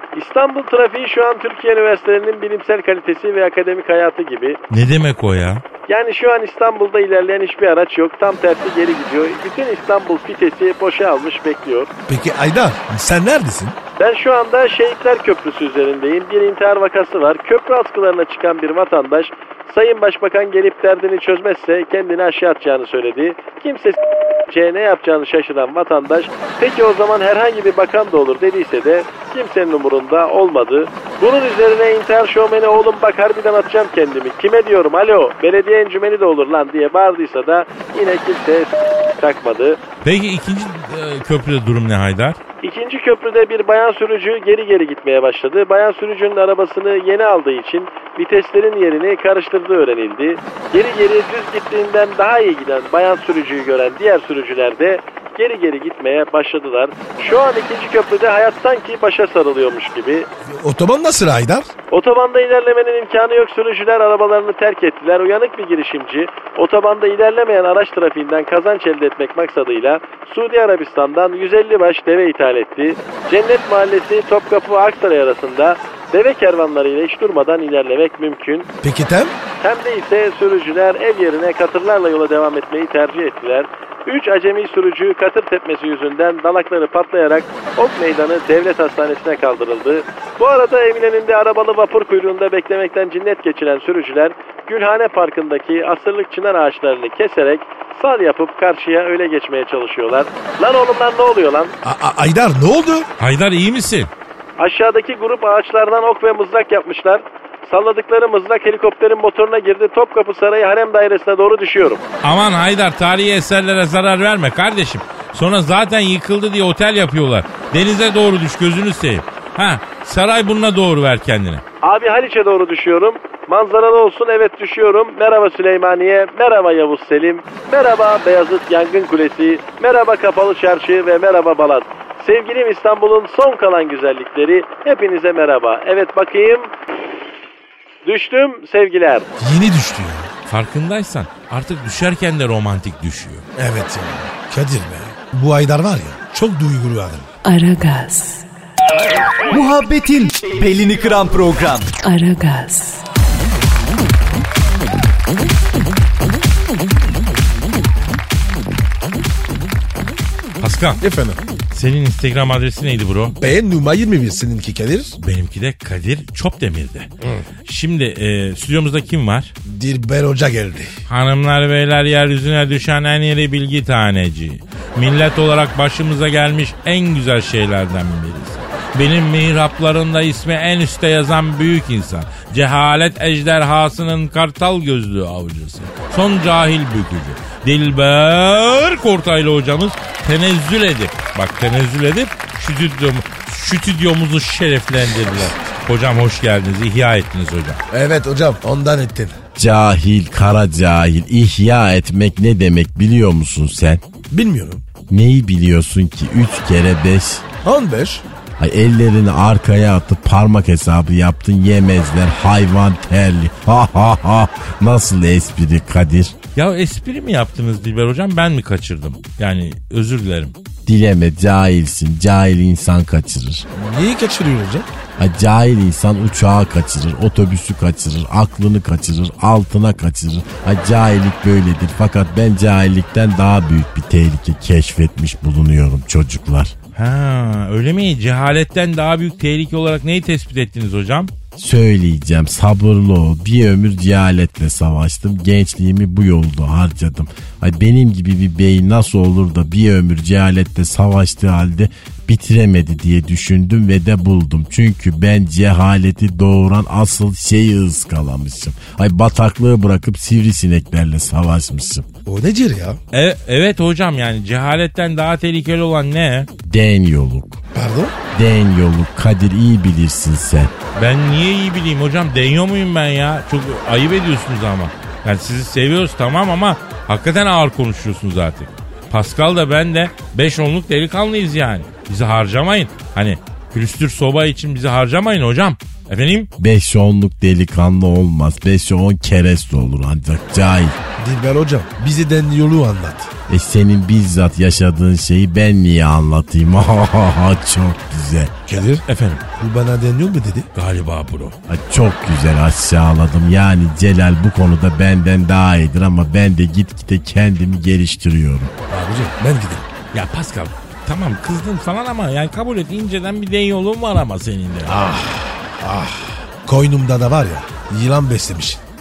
İstanbul trafiği şu an Türkiye üniversitelerinin bilimsel kalitesi ve akademik hayatı gibi. Ne demek o ya? Yani şu an İstanbul'da ilerleyen hiçbir araç yok. Tam tersi geri gidiyor. Bütün İstanbul fitesi boşa almış bekliyor. Peki Haydar sen neredesin? Ben şu anda Şehitler Köprüsü üzerindeyim. Bir intihar vakası var. Köprü askılarına çıkan bir vatandaş Sayın Başbakan gelip derdini çözmezse kendini aşağı atacağını söyledi. Kimse s- ne yapacağını şaşıran vatandaş peki o zaman herhangi bir bakan da olur dediyse de kimsenin umurunda olmadı. Bunun üzerine intihar şovmeni oğlum bak harbiden atacağım kendimi. Kime diyorum alo belediye encümeni de olur lan diye bağırdıysa da yine kimse takmadı. Peki ikinci e, köprüde durum ne Haydar? İkinci köprüde bir bayan sürücü geri geri gitmeye başladı. Bayan sürücünün arabasını yeni aldığı için viteslerin yerini karıştırdığı öğrenildi. Geri geri düz gittiğinden daha iyi giden bayan sürücüyü gören diğer sürücüler de geri geri gitmeye başladılar. Şu an ikinci köprüde hayat sanki başa sarılıyormuş gibi. Otoban nasıl Haydar? Otobanda ilerlemenin imkanı yok sürücüler arabalarını terk ettiler. Uyanık bir girişimci otobanda ilerlemeyen araç trafiğinden kazanç elde etmek maksadıyla Suudi Arabistan'dan 150 baş deve ithal etti. Cennet Mahallesi Topkapı Aksaray arasında deve kervanlarıyla hiç durmadan ilerlemek mümkün. Peki Tem? Hem de ise sürücüler ev yerine katırlarla yola devam etmeyi tercih ettiler. Üç acemi sürücü katır tepmesi yüzünden dalakları patlayarak Ok Meydanı Devlet Hastanesi'ne kaldırıldı. Bu arada Eminönü'nde arabalı vapur kuyruğunda beklemekten cinnet geçiren sürücüler Gülhane Parkı'ndaki asırlık çınar ağaçlarını keserek sal yapıp karşıya öyle geçmeye çalışıyorlar. Lan oğlum lan ne oluyor lan? A- A- Haydar ne oldu? Haydar iyi misin? Aşağıdaki grup ağaçlardan ok ve mızrak yapmışlar. Salladıkları mızrak helikopterin motoruna girdi. Topkapı Sarayı Harem Dairesi'ne doğru düşüyorum. Aman Haydar tarihi eserlere zarar verme kardeşim. Sonra zaten yıkıldı diye otel yapıyorlar. Denize doğru düş gözünü seveyim. Ha saray bununla doğru ver kendini. Abi Haliç'e doğru düşüyorum. Manzaralı olsun evet düşüyorum. Merhaba Süleymaniye, merhaba Yavuz Selim, merhaba Beyazıt Yangın Kulesi, merhaba Kapalı Çarşı ve merhaba Balat. Sevgilim İstanbul'un son kalan güzellikleri hepinize merhaba. Evet bakayım. Düştüm sevgiler. Yeni düştü ya. Farkındaysan artık düşerken de romantik düşüyor. Evet ya. Kadir be. Bu Haydar var ya çok duygulu adam. Aragaz, Muhabbetin belini kıran program. Aragaz, Pascal Efendim. Senin Instagram adresi neydi bro? Ben numara 21 seninki Kadir. Benimki de Kadir Çopdemir'di. Şimdi e, stüdyomuzda kim var? Dilber Hoca geldi. Hanımlar beyler yeryüzüne düşen en iri bilgi taneci. Millet olarak başımıza gelmiş en güzel şeylerden birisi. Benim mihraplarında ismi en üste yazan büyük insan. Cehalet ejderhasının kartal gözlü avcısı. Son cahil bükücü. Dilber Kortaylı hocamız tenezzül edip, bak tenezzül edip stüdyom, stüdyomuzu şereflendirdiler. Hocam hoş geldiniz, ihya ettiniz hocam. Evet hocam ondan ettin. Cahil, kara cahil, ihya etmek ne demek biliyor musun sen? Bilmiyorum. Neyi biliyorsun ki? Üç kere beş. 15. Ay ellerini arkaya atıp parmak hesabı yaptın yemezler hayvan terli. Ha ha ha. Nasıl espri Kadir? Ya espri mi yaptınız Dilber hocam ben mi kaçırdım? Yani özür dilerim. Dileme cahilsin. Cahil insan kaçırır. Neyi kaçırıyor hocam? Ay cahil insan uçağı kaçırır, otobüsü kaçırır, aklını kaçırır, altına kaçırır. Ay cahillik böyledir. Fakat ben cahillikten daha büyük bir tehlike keşfetmiş bulunuyorum çocuklar. Ha öyle mi? Cehaletten daha büyük tehlike olarak neyi tespit ettiniz hocam? Söyleyeceğim sabırlı ol. Bir ömür cehaletle savaştım. Gençliğimi bu yolda harcadım. Ay benim gibi bir bey nasıl olur da bir ömür cehaletle savaştığı halde bitiremedi diye düşündüm ve de buldum. Çünkü ben cehaleti doğuran asıl şeyi ıskalamışım. Ay bataklığı bırakıp sivrisineklerle savaşmışım. O nedir ya? E- evet hocam yani cehaletten daha tehlikeli olan ne? Den yoluk. Pardon? Den yoluk Kadir iyi bilirsin sen. Ben niye iyi bileyim hocam deniyor muyum ben ya? Çok ayıp ediyorsunuz ama. Yani sizi seviyoruz tamam ama hakikaten ağır konuşuyorsunuz artık. Pascal da ben de 5 onluk delikanlıyız yani. Bizi harcamayın. Hani külüstür soba için bizi harcamayın hocam. Efendim? Beş onluk delikanlı olmaz. Beş on kereste olur ancak cahil. Dilber hocam bize den yolu anlat. E senin bizzat yaşadığın şeyi ben niye anlatayım? çok güzel. Kadir Efendim? bu bana den yol mu dedi? Galiba bro. Ha, Çok güzel aşağıladım. Yani Celal bu konuda benden daha iyidir ama ben de gitgide kendimi geliştiriyorum. Abici ben gidelim. Ya Pascal tamam kızdın falan ama yani kabul et inceden bir den yolun var ama senin de. Koynumda da var ya yılan beslemiş.